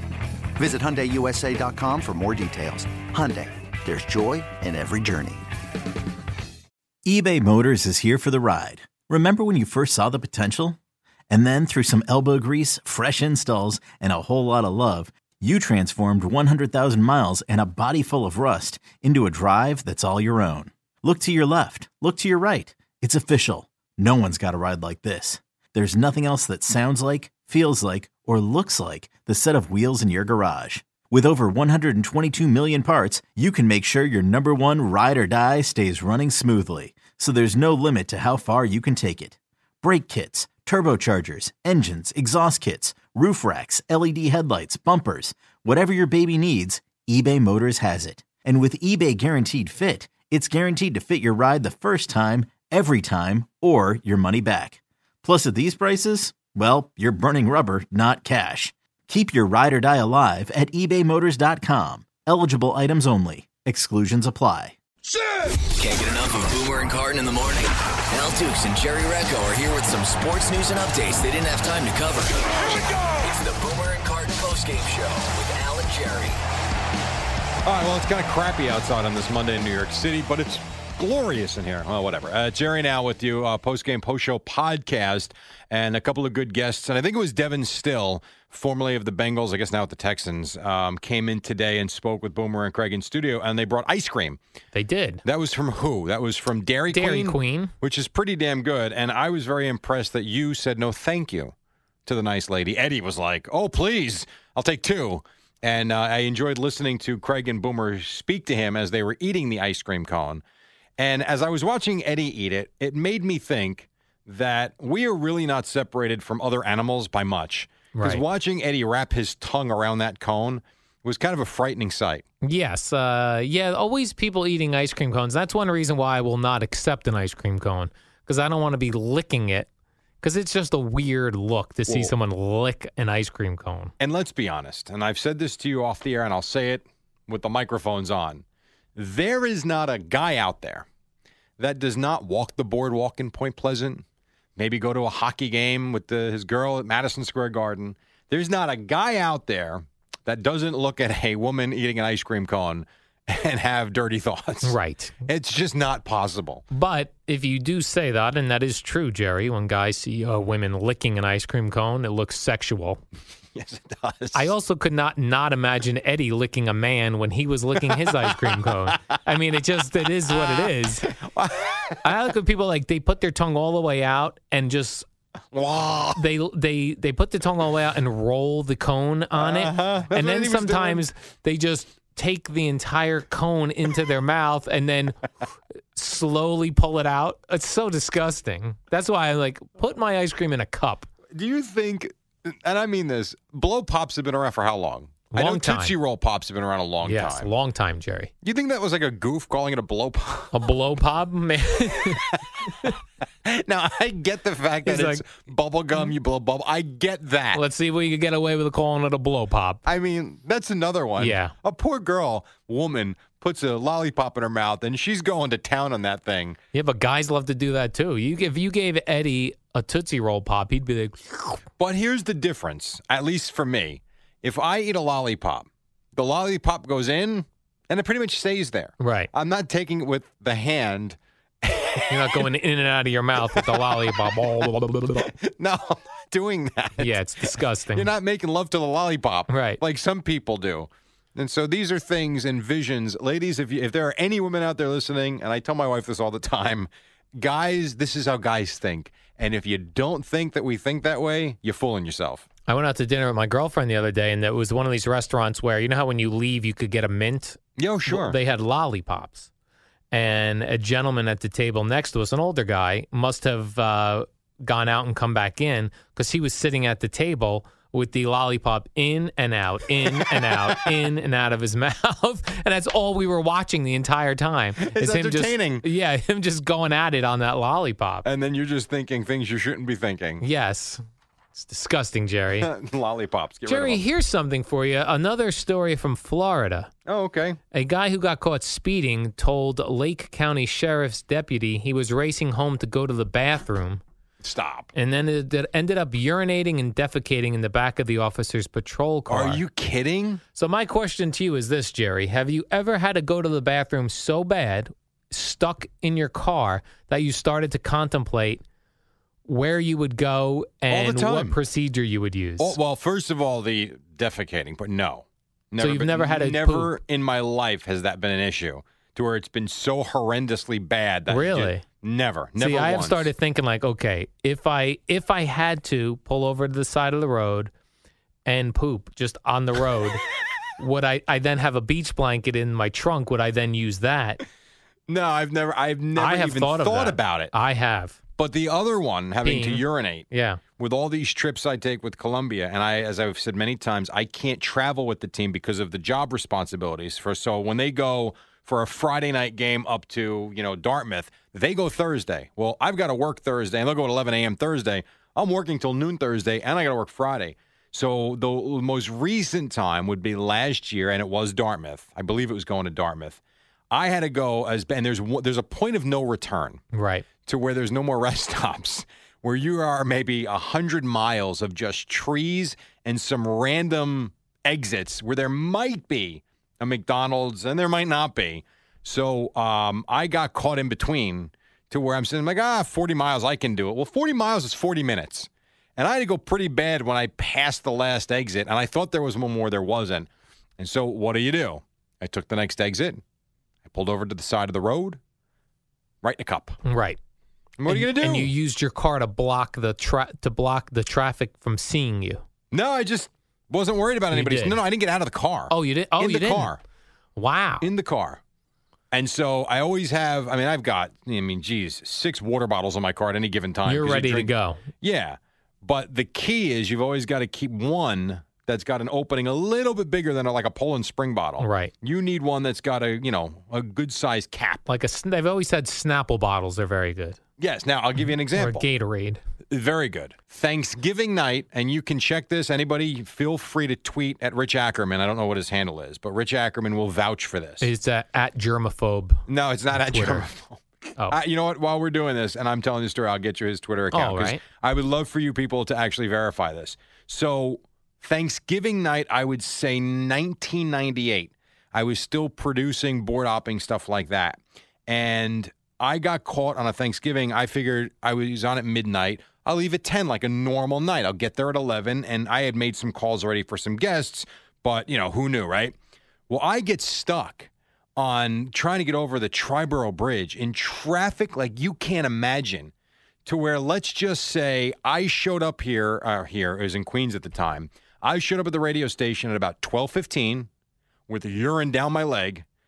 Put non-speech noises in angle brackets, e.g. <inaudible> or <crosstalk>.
Visit HyundaiUSA.com for more details. Hyundai, there's joy in every journey. eBay Motors is here for the ride. Remember when you first saw the potential? And then through some elbow grease, fresh installs, and a whole lot of love, you transformed 100,000 miles and a body full of rust into a drive that's all your own. Look to your left, look to your right. It's official. No one's got a ride like this. There's nothing else that sounds like, feels like, or looks like the set of wheels in your garage. With over 122 million parts, you can make sure your number one ride or die stays running smoothly, so there's no limit to how far you can take it. Brake kits, turbochargers, engines, exhaust kits, roof racks, LED headlights, bumpers, whatever your baby needs, eBay Motors has it. And with eBay Guaranteed Fit, it's guaranteed to fit your ride the first time, every time, or your money back. Plus, at these prices, well, you're burning rubber, not cash. Keep your ride or die alive at ebaymotors.com. Eligible items only. Exclusions apply. Can't get enough of Boomer and Carton in the morning. Al Dukes and Jerry Recco are here with some sports news and updates they didn't have time to cover. Here we go! It's the Boomer and Carton postgame show with Al and Jerry. All right, well, it's kind of crappy outside on this Monday in New York City, but it's glorious in here. Well, whatever. Uh, Jerry now with you, uh, post game, post show podcast, and a couple of good guests. And I think it was Devin Still, formerly of the Bengals, I guess now at the Texans, um, came in today and spoke with Boomer and Craig in studio, and they brought ice cream. They did. That was from who? That was from Dairy, Dairy Queen. which is pretty damn good. And I was very impressed that you said no thank you to the nice lady. Eddie was like, oh, please, I'll take two. And uh, I enjoyed listening to Craig and Boomer speak to him as they were eating the ice cream cone. And as I was watching Eddie eat it, it made me think that we are really not separated from other animals by much. Because Right. watching Eddie wrap his tongue around that cone was kind of a frightening sight. Yes. Uh, yeah, always people eating ice cream cones. That's one reason why I will not accept an ice cream cone because I don't want to be licking it because it's just a weird look to see Well- someone lick an ice cream cone. And let's be honest, and I've said this to you off the air, and I'll say it with the microphones on. There is not a guy out there that does not walk the boardwalk in Point Pleasant, maybe go to a hockey game with the, his girl at Madison Square Garden. There's not a guy out there that doesn't look at a woman eating an ice cream cone <laughs> and have dirty thoughts. Right. It's just not possible. But if you do say that, and that is true, Jerry, when guys see uh, women licking an ice cream cone, it looks sexual. Yes, it does. I also could not not imagine Eddie licking a man when he was licking his ice cream cone. I mean, it just it is what it <laughs> is. I like when people like they put their tongue all the way out and just Wow. they they they put the tongue all the way out and roll the cone on it, Uh-huh. That's and what he then was doing. sometimes they just take the entire cone into their mouth and then slowly pull it out. It's so disgusting. That's why I like put my ice cream in a cup. Do you think, and I mean this, blow pops have been around for how long? I know Long time. Tootsie Roll pops have been around a long yes, time. long time, Jerry. you think that was like a goof calling it a blow pop? <laughs> A blow pop, man. now I get the fact that it's He's bubble gum, you blow bubble. I get that. Let's see if we can get away with calling it a blow pop. I mean, that's another one. Yeah. A poor girl, woman, puts a lollipop in her mouth and she's going to town on that thing. Yeah, but guys love to do that too. You if you gave Eddie a Tootsie Roll pop, he'd be like, But here's the difference, at least for me. If I eat a lollipop, the lollipop goes in and it pretty much stays there. right. I'm not taking it with the hand <laughs> You're not going in and out of your mouth with <laughs> the lollipop. No, <laughs> I'm not doing that. <laughs> yeah, it's disgusting. You're not making love to the lollipop. Right. Like some people do. And so these are things and visions. Ladies, if, you, if there are any women out there listening, and I tell my wife this all the time, guys, this is how guys think. And if you don't think that we think that way, you're fooling yourself. I went out to dinner with my girlfriend the other day, and it was one of these restaurants where you know how when you leave you could get a mint. Yo, oh, sure. They had lollipops, and a gentleman at the table next to us, an older guy, must have uh, gone out and come back in because he was sitting at the table with the lollipop in and out, in <laughs> and out, in and out of his <laughs> mouth, and that's all we were watching the entire time. It's entertaining. Just, yeah, <laughs> him just going at it on that lollipop. and then you're just thinking <laughs> things you shouldn't be thinking. Yes. It's <laughs> disgusting, Jerry. Lollipops. Get Jerry, rid of them. here's something for you. Another story from Florida. Oh, okay. A guy who got caught speeding told Lake County Sheriff's deputy he was racing home to go to the bathroom Stop. and then it did- ended up urinating and defecating in the back of the officer's patrol car. Are you kidding? So my question to you is this, Jerry: Have you ever had to go to the bathroom so bad, stuck in your car, that you started to contemplate where you would go and what time. procedure you would use? Oh, well, first of all, the defecating, but no. you've been- never had a never in my life has that been an issue to where it's been so horrendously bad. That Really? Just, never. Never. See, I have once. started thinking like, okay, if I if I had to pull over to the side of the road and poop just on <laughs> the road, would I I then have a beach blanket in my trunk? Would I then use that? No, I've never. I've never I have even thought, of that. about it. I have. But the other one, having to Peeing. urinate Yeah. with all these trips I take with Columbia, and I, as I've said many times, I can't travel with the team because of the job responsibilities. For so when they go for a Friday night game up to you know Dartmouth, they go Thursday. Well, I've got to work Thursday, and they'll go at 11 a.m. Thursday. I'm working till noon Thursday, and I got to work Friday. So the most recent time would be last year, and it was Dartmouth. I believe it was going to Dartmouth. I had to go as and there's one- there's a point of no return Right. to where there's no more rest <laughs> stops, where you are maybe 100 miles of just trees and some random exits where there might be a McDonald's and there might not be. So um, I got caught in between to where I'm sitting like, ah, 40 miles, I can do it. Well, 40 miles is 40 minutes. And I had to go pretty bad when I passed the last exit. And I thought there was one more, there wasn't. And so what do you do? I took the next exit. I pulled over to the side of the road, right in a cup. Right. What are you And- gonna do? And you used your car to block the tra- to block the traffic from seeing you. no, I just wasn't worried about You anybody's. did. No, no, I didn't get out of the car. Oh, you didn't. Oh, in you the didn't. car, Wow. in the car. And so I always have. I mean, I've got. I mean, geez, six water bottles in my car at any given time. You're 'cause I ready to drink- go. Yeah, but the key is you've always got to keep one that's got an opening a little bit bigger than a, like a Poland Spring bottle. Right. You need one that's got a you know a good sized cap. Like a, sn- they've always said Snapple bottles are very good. Yes. Now I'll give you an example. Or Gatorade. Very good. Thanksgiving night, and you can check this. Anybody, feel free to tweet at Rich Ackerman. I don't know what his handle is, but Rich Ackerman will vouch for this. It's uh, at germaphobe. no, it's not at <laughs> Twitter. germaphobe. Oh. I- you know what? While we're doing this, and I'm telling this story, I'll get you his Twitter account. All 'cause right. I would love for you people to actually verify this. So, Thanksgiving night, I would say 1998. I was still producing board hopping stuff like that, and I got caught on a Thanksgiving. I figured I was on at midnight. I'll leave at 10 like a normal night. I'll get there at 11, and I had made some calls already for some guests, but you know who knew, right? Well, I get stuck on trying to get over the Triborough Bridge in traffic like you can't imagine. To where let's just say I showed up here, uh, here it was in Queens at the time. I showed up at the radio station at about twelve fifteen, with urine down my leg,